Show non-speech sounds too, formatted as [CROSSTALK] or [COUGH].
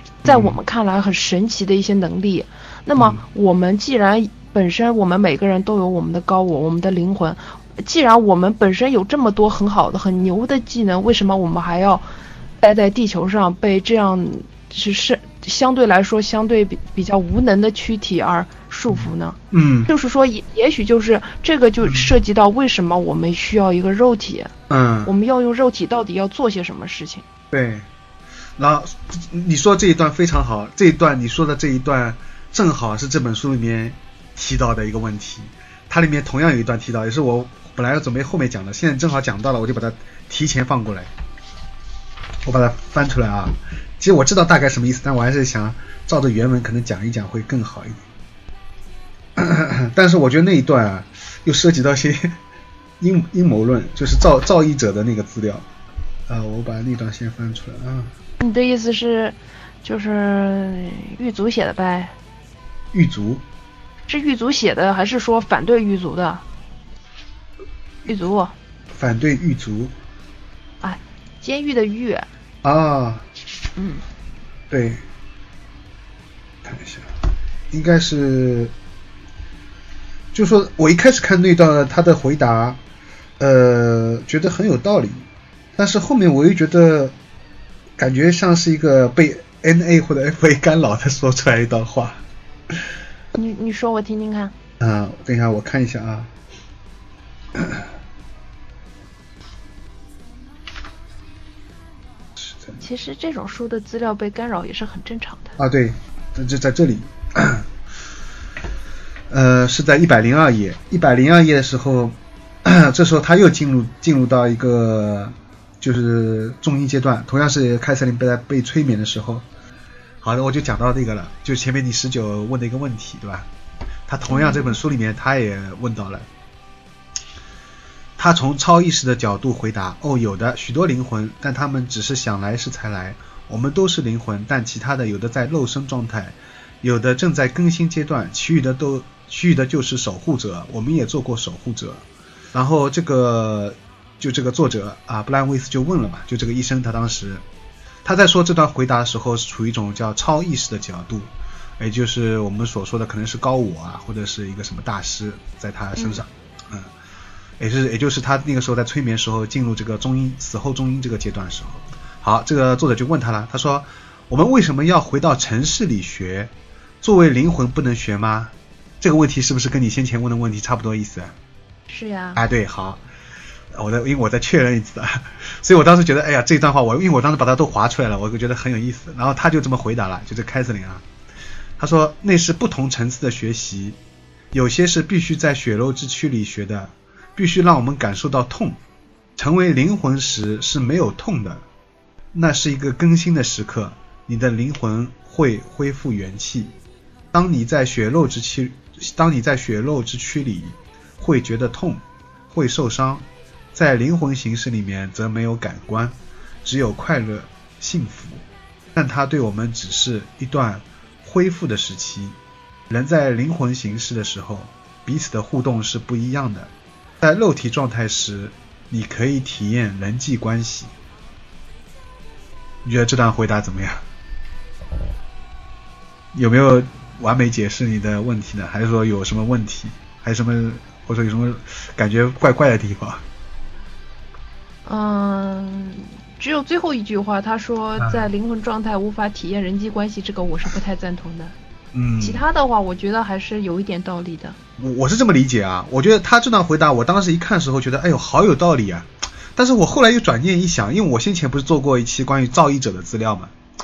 在我们看来很神奇的一些能力。那么，我们既然本身我们每个人都有我们的高我，我们的灵魂，既然我们本身有这么多很好的、很牛的技能，为什么我们还要待在地球上被这样是是？相对来说，相对比比较无能的躯体而束缚呢？嗯，就是说，也也许就是这个就涉及到为什么我们需要一个肉体？嗯，我们要用肉体到底要做些什么事情？对，然后你说这一段非常好，这一段你说的这一段正好是这本书里面提到的一个问题，它里面同样有一段提到，也是我本来要准备后面讲的，现在正好讲到了，我就把它提前放过来，我把它翻出来啊。其实我知道大概什么意思，但我还是想照着原文可能讲一讲会更好一点。[CLEARS THROAT] 但是我觉得那一段啊，又涉及到些 [LAUGHS] 阴阴谋论，就是造造诣者的那个资料啊。我把那段先翻出来啊。你的意思是，就是狱卒写的呗？狱卒是狱卒写的，还是说反对狱卒的？狱卒。反对狱卒。啊，监狱的狱。啊。嗯，对，看一下，应该是，就说我一开始看那段他的回答，呃，觉得很有道理，但是后面我又觉得，感觉像是一个被 N A 或者 F A 干扰的说出来一段话。你你说我听听看。啊，等一下我看一下啊。其实这种书的资料被干扰也是很正常的啊。对，就在这里，呃，是在一百零二页，一百零二页的时候，这时候他又进入进入到一个就是中医阶段，同样是凯瑟琳被被催眠的时候。好的，我就讲到这个了，就前面你十九问的一个问题，对吧？他同样这本书里面他也问到了。他从超意识的角度回答：“哦，有的许多灵魂，但他们只是想来时才来。我们都是灵魂，但其他的有的在肉身状态，有的正在更新阶段，其余的都，其余的就是守护者。我们也做过守护者。然后这个，就这个作者啊，布兰威斯就问了嘛，就这个医生，他当时他在说这段回答的时候，是处于一种叫超意识的角度，也就是我们所说的可能是高我啊，或者是一个什么大师在他身上，”也是，也就是他那个时候在催眠时候进入这个中阴死后中阴这个阶段的时候，好，这个作者就问他了，他说：“我们为什么要回到城市里学？作为灵魂不能学吗？”这个问题是不是跟你先前问的问题差不多意思？是呀。哎，对，好，我在因为我在确认一次，[LAUGHS] 所以我当时觉得，哎呀，这段话我因为我当时把它都划出来了，我就觉得很有意思。然后他就这么回答了，就这凯瑟琳啊，他说那是不同层次的学习，有些是必须在血肉之躯里学的。必须让我们感受到痛，成为灵魂时是没有痛的，那是一个更新的时刻，你的灵魂会恢复元气。当你在血肉之躯，当你在血肉之躯里会觉得痛，会受伤。在灵魂形式里面则没有感官，只有快乐、幸福。但它对我们只是一段恢复的时期。人在灵魂形式的时候，彼此的互动是不一样的。在肉体状态时，你可以体验人际关系。你觉得这段回答怎么样？有没有完美解释你的问题呢？还是说有什么问题？还有什么或者有什么感觉怪怪的地方？嗯，只有最后一句话，他说在灵魂状态无法体验人际关系，这个我是不太赞同的。嗯，其他的话，我觉得还是有一点道理的。我我是这么理解啊，我觉得他这段回答，我当时一看的时候觉得，哎呦，好有道理啊。但是我后来又转念一想，因为我先前不是做过一期关于造诣者的资料嘛，